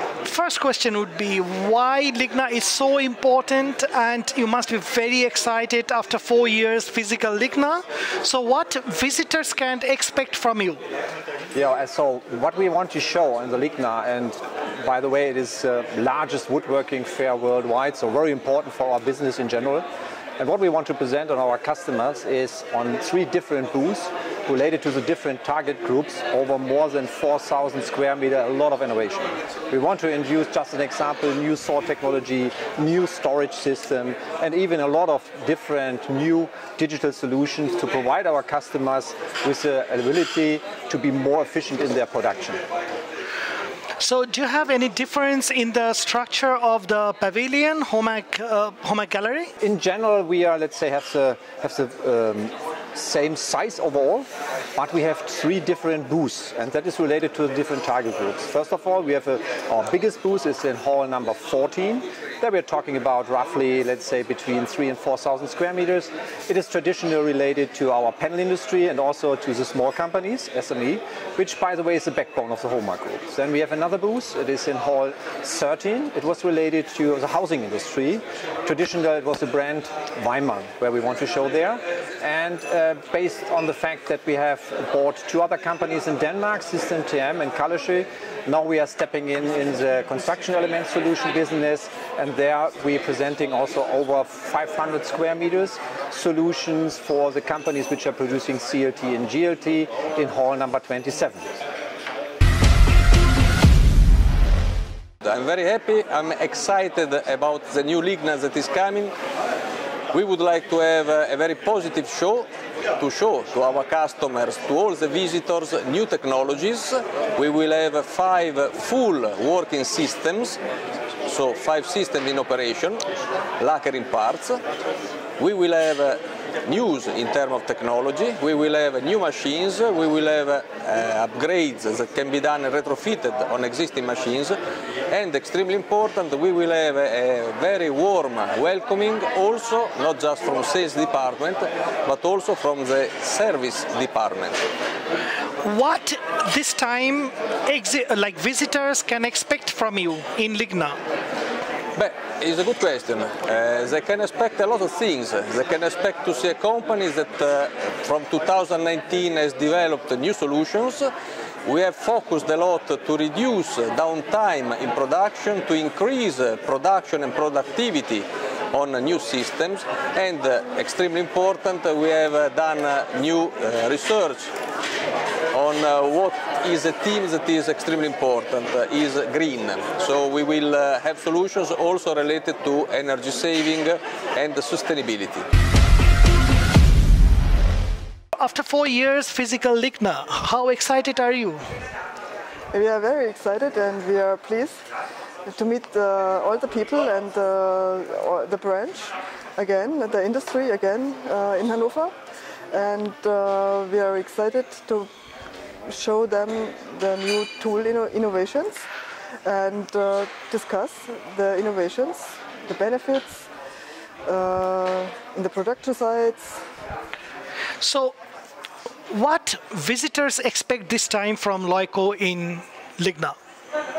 first question would be why Ligna is so important and you must be very excited after four years physical Ligna. So what visitors can expect from you? Yeah, so what we want to show in the Ligna and by the way, it is the largest woodworking fair worldwide, so very important for our business in general. And what we want to present on our customers is on three different booths related to the different target groups over more than 4,000 square meter, a lot of innovation. We want to introduce, just an example, new saw technology, new storage system, and even a lot of different new digital solutions to provide our customers with the ability to be more efficient in their production. So do you have any difference in the structure of the pavilion, HOMAG, uh, Gallery? In general, we are, let's say, have the, have the um, same size overall, but we have three different booths, and that is related to the different target groups. First of all, we have a, our biggest booth is in hall number 14. There we're talking about roughly, let's say, between three and 4,000 square meters. It is traditionally related to our panel industry and also to the small companies, SME, which, by the way, is the backbone of the HOMAG group. Then we have another booth. It is in hall 13. It was related to the housing industry. Traditionally, it was the brand Weinmann, where we want to show there. And uh, based on the fact that we have bought two other companies in Denmark, System TM and Kallesoe, now we are stepping in in the construction element solution business, and there we are presenting also over 500 square meters solutions for the companies which are producing CLT and GLT in hall number 27. I'm very happy. I'm excited about the new Ligna that is coming. We would like to have a, very positive show to show to our customers, to all the visitors, new technologies. We will have five full working systems, so five systems in operation, lacquering parts. We will have news in terms of technology. We will have new machines, we will have uh, upgrades that can be done and retrofitted on existing machines, and extremely important, we will have a, a very warm welcoming also, not just from sales department, but also from the service department. What this time like visitors can expect from you in Ligna? But it's a good question. Uh, they can expect a lot of things. They can expect to see a company that uh, from 2019 has developed new solutions. We have focused a lot to reduce downtime in production, to increase production and productivity on new systems and uh, extremely important we have done new research on uh, what is a theme that is extremely important, uh, is green. So we will uh, have solutions also related to energy saving and sustainability. After four years, Physical Ligna, how excited are you? We are very excited and we are pleased to meet uh, all the people and uh, the branch again, the industry again uh, in Hanover. And we are excited to show them the new tool innovations and uh, discuss the innovations, the benefits uh, in the production sites. So, what visitors expect this time from Leuco in Ligna?